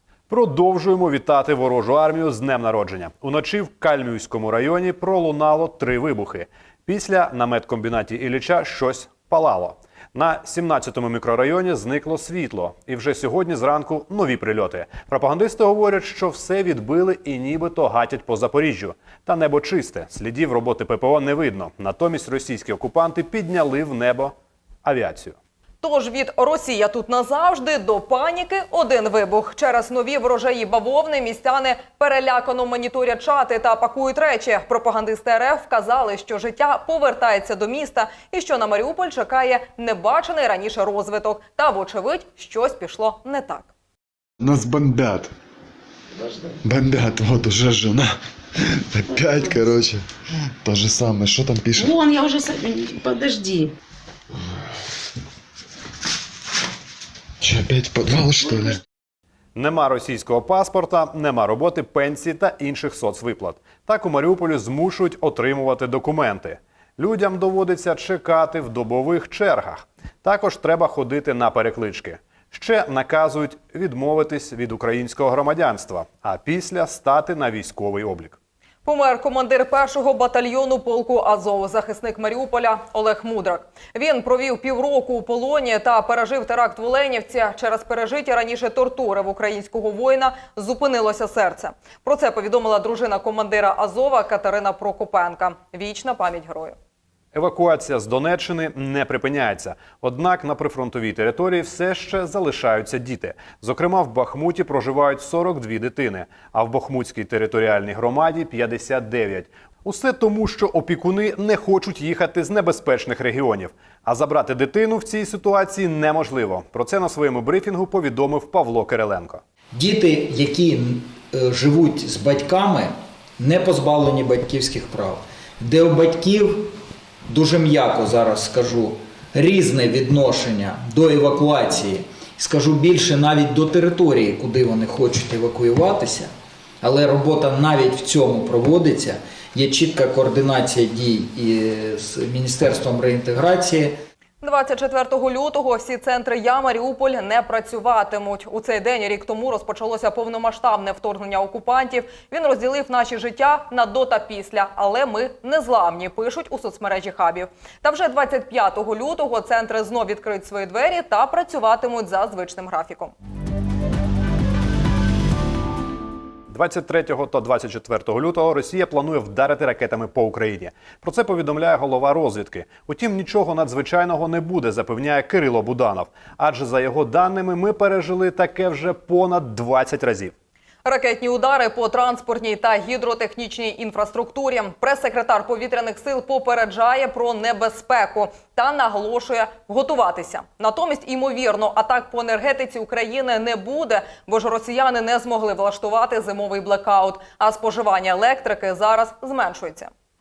Продовжуємо вітати ворожу армію з днем народження. Уночі в Кальмівському районі пролунало три вибухи. Після на медкомбінаті Ілліча щось палало. На 17-му мікрорайоні зникло світло, і вже сьогодні зранку нові прильоти. Пропагандисти говорять, що все відбили і нібито гатять по Запоріжжю. Та небо чисте, слідів роботи ППО не видно. Натомість російські окупанти підняли в небо авіацію. Тож від Росія тут назавжди до паніки один вибух. Через нові ворожеї бавовни містяни перелякано моніторять чати та пакують речі. Пропагандисти РФ вказали, що життя повертається до міста і що на Маріуполь чекає небачений раніше розвиток. Та, вочевидь, щось пішло не так. Нас бомбят. Бомбят, вот уже жена. Опять, короче. То же самое. Что там пишет? Вон, я уже... Подожди. Че, опять в подвал, что ли? Нема російського паспорта, нема роботи, пенсії та інших соцвиплат. Так у Маріуполі змушують отримувати документи. Людям доводиться чекати в добових чергах. Також треба ходити на переклички. Ще наказують відмовитись від українського громадянства, а після стати на військовий облік. Помер командир першого батальйону полку Азов, захисник Маріуполя Олег Мудрак. Він провів півроку у полоні та пережив теракт в Оленівці. Через пережиті раніше тортури в українського воїна зупинилося серце. Про це повідомила дружина командира Азова Катерина Прокопенка. Вічна пам'ять герою. Евакуація з Донеччини не припиняється. Однак на прифронтовій території все ще залишаються діти. Зокрема, в Бахмуті проживають 42 дитини, а в Бахмутській територіальній громаді 59. Усе тому, що опікуни не хочуть їхати з небезпечних регіонів. А забрати дитину в цій ситуації неможливо. Про це на своєму брифінгу повідомив Павло Кириленко. Діти, які е, живуть з батьками, не позбавлені батьківських прав, де у батьків дуже м'яко зараз скажу різне відношення до евакуації, скажу більше навіть до території, куди вони хочуть евакуюватися, але робота навіть в цьому проводиться. Є чітка координація дій із Міністерством реінтеграції. 24 лютого всі центри Я Маріуполь не працюватимуть. У цей день рік тому розпочалося повномасштабне вторгнення окупантів. Він розділив наші життя на до та після, але ми не зламні. Пишуть у соцмережі хабів. Та вже 25 лютого центри знов відкриють свої двері та працюватимуть за звичним графіком. 23 та 24 лютого Росія планує вдарити ракетами по Україні. Про це повідомляє голова розвідки. Утім, нічого надзвичайного не буде, запевняє Кирило Буданов. Адже за його даними ми пережили таке вже понад 20 разів. Ракетні удари по транспортній та гідротехнічній інфраструктурі. Прес-секретар повітряних сил попереджає про небезпеку та наголошує готуватися. Натомість, імовірно, атак по енергетиці України не буде, бо ж росіяни не змогли влаштувати зимовий блекаут, а споживання електрики зараз зменшується.